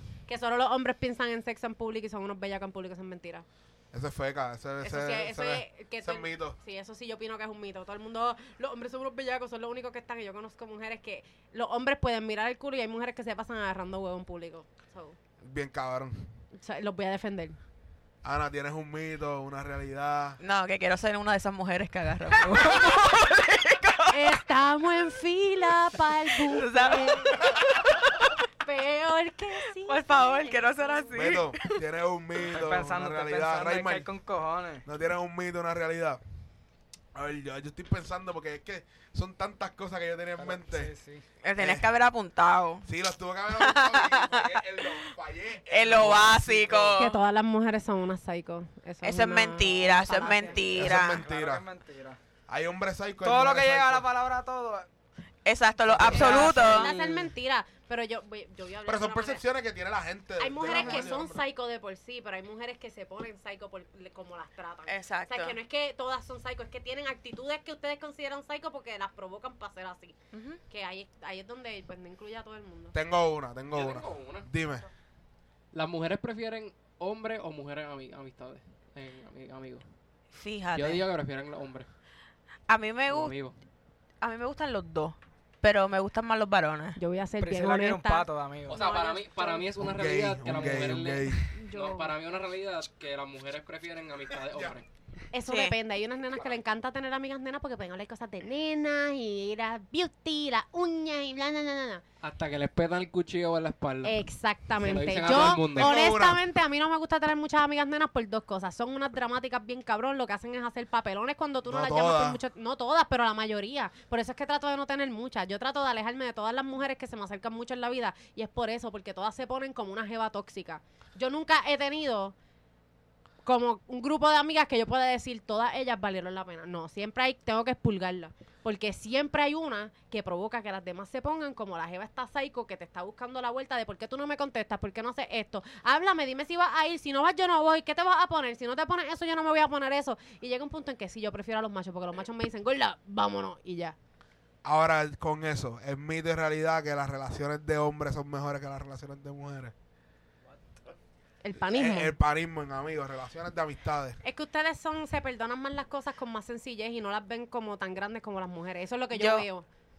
Que solo los hombres piensan en sexo en público y son unos bellacos en público, eso es mentira. eso es feca. Ese, Eso sí, ese- eso ese- es... Que ese todo es el- mito. Sí, eso sí yo opino que es un mito. Todo el mundo, los hombres son unos bellacos, son los únicos que están. Y yo conozco mujeres que los hombres pueden mirar el culo y hay mujeres que se pasan agarrando huevo en público. So, Bien cabrón. o sea, los voy a defender. Ana, tienes un mito, una realidad. No, que quiero ser una de esas mujeres que agarra. Estamos en fila para el buque. ¿Sabes? Peor que sí. Por favor, quiero ser así. Mito, tienes un mito, Estoy pensando, una realidad. estoy pensando. Hay que Raymar, ir con cojones. no tienes un mito, una realidad. A ver, yo, yo estoy pensando porque es que son tantas cosas que yo tenía en mente. Sí, sí. Me Tenías que haber apuntado. Sí, los tuve que haber anotado y fallé en lo- fallé En lo Que básico. todas las mujeres son unas psycho. Eso, Eso es una mentira, eso es Eso falacia. es mentira. mentira. Claro que es mentira. Hay hombres psycho. hay Todo lo que mujeres llega a la psycho. palabra todo. Exacto, lo Eso absoluto. es ser mentira. Pero yo, voy- yo voy a Pero son hablar de una manera. percepciones que tiene la gente. Hay de mujeres la que mujer y son hombre. psycho de por sí, pero hay mujeres que se ponen psycho por le- como las tratan. O Exacto. sea, que no es que todas son psycho, es que tienen actitudes que ustedes consideran psycho porque las provocan para ser así. Ujú. Que ahí, ahí es donde pues, no incluye a todo el mundo. Tengo una, tengo Yo una. tengo una. Dime. Las mujeres prefieren hombres o mujeres ami- amistades. Eh, ami- amigos. Yo Fíjate. digo que prefieren los hombres. A mí me como gusta. amigos. A mí me gustan los dos, pero me gustan más los varones. Yo voy a ser bien Priscila quiere un honesta. pato de amigo. O sea, No, para yo mí, estoy- para mí es una Un gay, realidad que un las gay, mujeres un le- gay. Yo- No, para mí es una realidad que las mujeres prefieren amistades hombres. Eso Sí. depende. Hay unas nenas que le encanta tener amigas nenas porque pueden hablar cosas de nenas y ir a beauty, las uñas y bla, bla, bla, bla, bla. Hasta que les petan el cuchillo en la espalda. Eh, Se lo Exactamente. dicen a todo Yo, el mundo. honestamente, a mí no me gusta tener muchas amigas nenas por dos cosas. Son unas dramáticas bien cabrón. Lo que hacen es hacer papelones cuando tú no, No las llamas todas. por mucho. No todas, pero la mayoría. Por eso es que trato de no tener muchas. Yo trato de alejarme de todas las mujeres que se me acercan mucho en la vida. Y es por eso, porque todas se ponen como una jeva tóxica. Yo nunca he tenido como un grupo de amigas que yo pueda decir, todas ellas valieron la pena. No, siempre hay, tengo que expulgarla. Porque siempre hay una que provoca que las demás se pongan como la jeva está psycho que te está buscando la vuelta de por qué tú no me contestas, por qué no haces esto. Háblame, dime si vas a ir, si no vas yo no voy, ¿qué te vas a poner? Si no te pones eso yo no me voy a poner eso. Y llega un punto en que sí, yo prefiero a los machos porque los machos me dicen, gorda, vámonos y ya. Ahora, con eso, es mito y realidad que las relaciones de hombres son mejores que las relaciones de mujeres. El panismo. Eh, El, el panismo en amigos, relaciones de amistades. Es que ustedes son, se perdonan más las cosas con más sencillez y no las ven como tan grandes como las mujeres. Eso es lo que yo, Yo- veo.